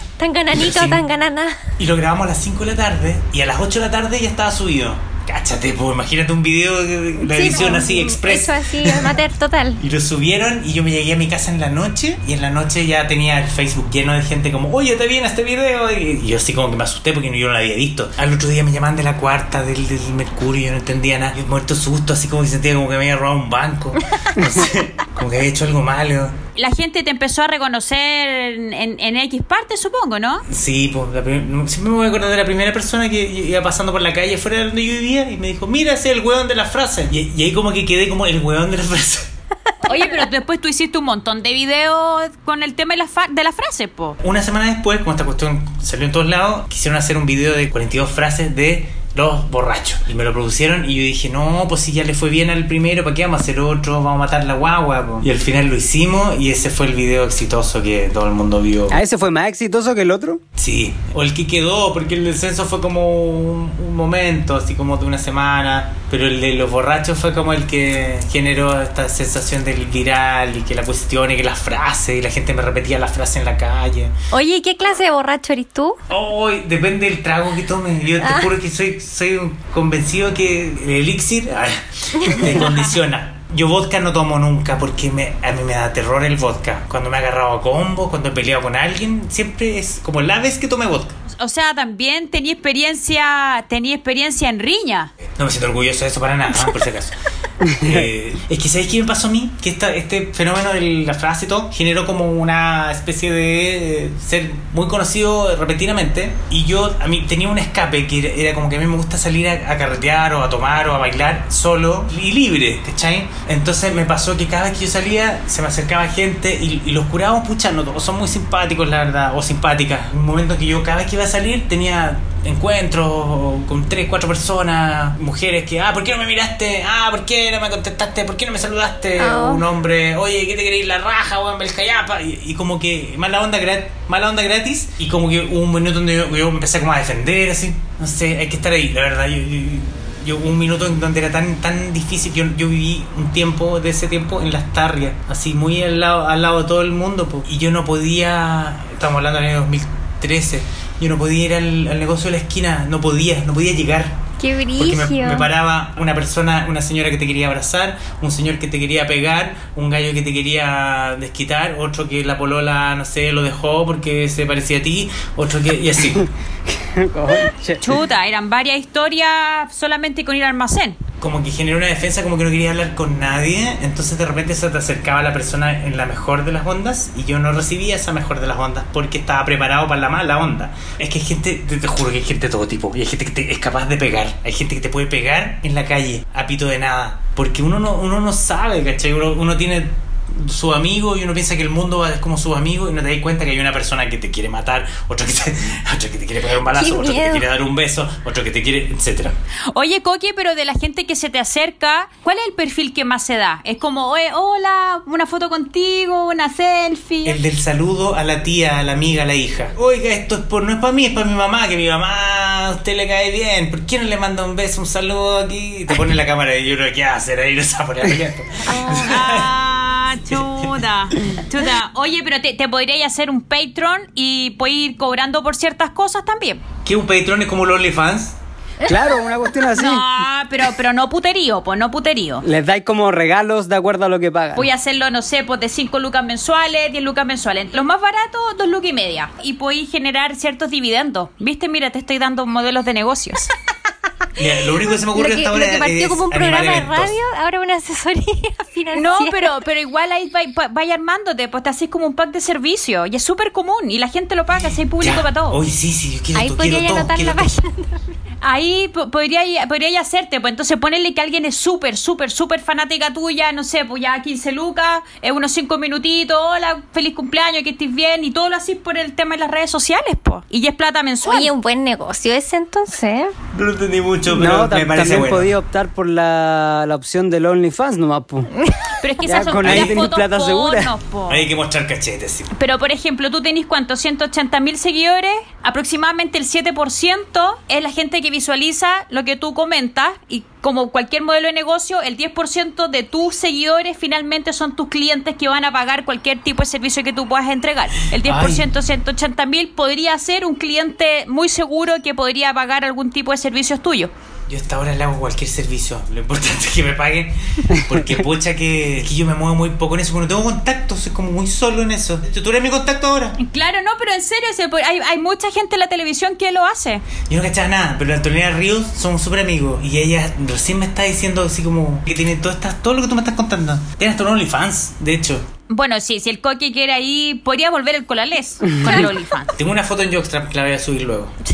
tan gananito, tan ganana. Y lo grabamos a las 5 de la tarde y a las 8 de la tarde ya estaba subido. Cáchate, pues imagínate un video de la Sí, edición así express. Eso así, amateur total. Y lo subieron y yo me llegué a mi casa en la noche y en la noche ya tenía el Facebook lleno de gente como, oye, te viene este video. Y yo así como que me asusté porque yo no lo había visto. Al otro día me llamaban de la cuarta del, del Mercurio, yo no entendía nada. Yo muerto susto, así como que sentía como que me había robado un banco. No sé, como que había hecho algo malo. La gente te empezó a reconocer en, en- en X parte, supongo, ¿no? Sí, pues la siempre me voy a acordar de la primera persona que iba pasando por la calle fuera de donde yo vivía y me dijo, mira, ese es el hueón de la frase. Y, y ahí como que quedé como el hueón de la frase. Oye, pero después tú hiciste un montón de videos con el tema de la, fa- de la frase, po. Una semana después, como esta cuestión salió en todos lados, quisieron hacer un video de 42 frases de los borrachos. Y me lo producieron y yo dije, no, pues si ya le fue bien al primero, ¿para qué vamos a hacer otro? Vamos a matar la guagua. po". Y al final lo hicimos y ese fue el video exitoso que todo el mundo vio. ¿A ese fue más exitoso que el otro? Sí, o el que quedó, porque el descenso fue como un, un momento, así como de una semana, pero el de los borrachos fue como el que generó esta sensación del viral y que la cuestión y que las frases, y la gente me repetía las frases en la calle. Oye, ¿y qué clase de borracho eres tú? Hoy depende del trago que tome. Yo te Ah. juro que soy, soy convencido que el elixir te condiciona. Yo vodka no tomo nunca porque me, a mí me da terror el vodka. Cuando me he agarrado a combo, cuando he peleado con alguien, siempre es como la vez que tomé vodka. O sea, también tenía experiencia, tenía experiencia en riña. No me siento orgulloso de eso para nada, por si acaso. Eh, es que ¿sabéis qué me pasó a mí? Que esta, este fenómeno de la frase y todo generó como una especie de eh, ser muy conocido repentinamente. Y yo a mí tenía un escape que era, era como que a mí me gusta salir a, a carretear o a tomar o a bailar solo y libre, ¿cachai? Entonces me pasó que cada vez que yo salía se me acercaba gente y, y los curados, pucha, no son muy simpáticos, la verdad, o simpáticas. Un momento que yo cada vez que iba a salir tenía encuentros con tres, cuatro personas, mujeres que, ah, ¿por qué no me miraste? Ah, ¿por qué no me contestaste? ¿Por qué no me saludaste? Ah. Un hombre, oye, ¿qué te queréis? La raja, o en Belcayapa. Y, y como que mala onda, mala onda gratis. Y como que hubo un minuto donde yo, yo empecé como a defender, así. No sé, hay que estar ahí, la verdad. Yo, yo- yo hubo un minuto en donde era tan tan difícil. Yo, yo viví un tiempo de ese tiempo en las tarrias, así muy al lado, al lado de todo el mundo. po. Y yo no podía, estamos hablando del año 2013, yo no podía ir al, al negocio de la esquina, no podía, no podía llegar. Qué Porque me, brillo. me paraba una persona, una señora que te quería abrazar, un señor que te quería pegar, un gallo que te quería desquitar, otro que la polola, no sé, lo dejó porque se parecía a ti, otro que... y así. Chuta, eran varias historias solamente con ir al almacén. Como que generó una defensa, como que no quería hablar con nadie, entonces de repente se te acercaba la persona en la mejor de las ondas y yo no recibía esa mejor de las ondas porque estaba preparado para la mala onda. Es que hay gente, te, te juro que hay gente de todo tipo, y hay gente que te- es capaz de pegar, hay gente que te puede pegar en la calle, a pito de nada, porque uno no, uno no sabe, ¿cachai? Uno, uno tiene su amigo y uno piensa que el mundo es como su amigo y no te das cuenta que hay una persona que te quiere matar, otro que te, otro que te quiere pegar un balazo, otro que te quiere dar un beso, otro que te quiere, etcétera. Oye, Coqui, pero de la gente que se te acerca, ¿cuál es el perfil que más se da? Es como, oye, hola, una foto contigo, una selfie. El del saludo a la tía, a la amiga, a la hija. Oiga, esto es por, no es para mí, es para mi mamá, que mi mamá a usted le cae bien. ¿Por qué no le manda un beso, un saludo aquí? Y te pone la cámara y yo creo que hacer ahí no sabe poner abierto. Ah, chuta, chuta. Oye, pero te, te podrías hacer un Patreon y puedes ir cobrando por ciertas cosas también. ¿Qué un Patreon es como los OnlyFans? Claro, una cuestión así. No, pero, pero no puterío, pues no puterío. Les dais como regalos de acuerdo a lo que pagan. Voy a hacerlo, no sé, pues de 5 lucas mensuales, 10 lucas mensuales. Los más baratos, 2 lucas y media. Y podéis generar ciertos dividendos. ¿Viste? Mira, te estoy dando modelos de negocios. Mira, lo único que se me Lo ocurre que, hasta lo ahora que partió es como un programa de radio, ahora una asesoría financiera. No, pero, pero igual ahí va- vaya armándote, pues te haces como un pack de servicio. Y es súper común. Y la gente lo paga, si hay público Ya. para todo. Oye, sí, sí, yo quiero Ahí todo, podría quiero todo, anotar quiero la página. Ahí po- podría, podría hacerte, pues entonces ponerle que alguien es súper, súper, súper fanática tuya, no sé, pues ya 15 lucas, es unos 5 minutitos, hola, feliz cumpleaños, que estés bien, y todo lo así por el tema de las redes sociales, pues. Y ya es plata mensual. Oye, un buen negocio ese entonces. ¿eh? No lo entendí mucho, pero no, me parece también bueno. podía optar por la, la opción del OnlyFans nomás, po. Pero es que Ya esas son con ahí tenés fotos plata segura. po. Hay que mostrar cachetes, sí. Pero por ejemplo, tú tenés cuánto, 180 mil seguidores, aproximadamente el 7% es la gente que visualiza lo que tú comentas y como cualquier modelo de negocio, el 10% de tus seguidores finalmente son tus clientes que van a pagar cualquier tipo de servicio que tú puedas entregar. El 10%, 180 mil, podría ser un cliente muy seguro que podría pagar algún tipo de servicios tuyos. Yo hasta ahora le hago cualquier servicio. Lo importante es que me paguen. Porque pucha que, que yo me muevo muy poco en eso. Porque no tengo contacto. Soy como muy solo en eso. Tú eres mi contacto ahora. Claro, no, pero en serio, hay, hay mucha gente en la televisión que lo hace. Yo no cachaba nada, pero la Antonella Ríos somos súper amigos. Y ella recién me está diciendo así como que tiene todo, esta, todo lo que tú me estás contando. Tiene hasta un OnlyFans, de hecho. Bueno, sí, si el coque quiere ahí, podría volver el colalés con el OnlyFans. Tengo una foto en Jockstrap que la voy a subir luego.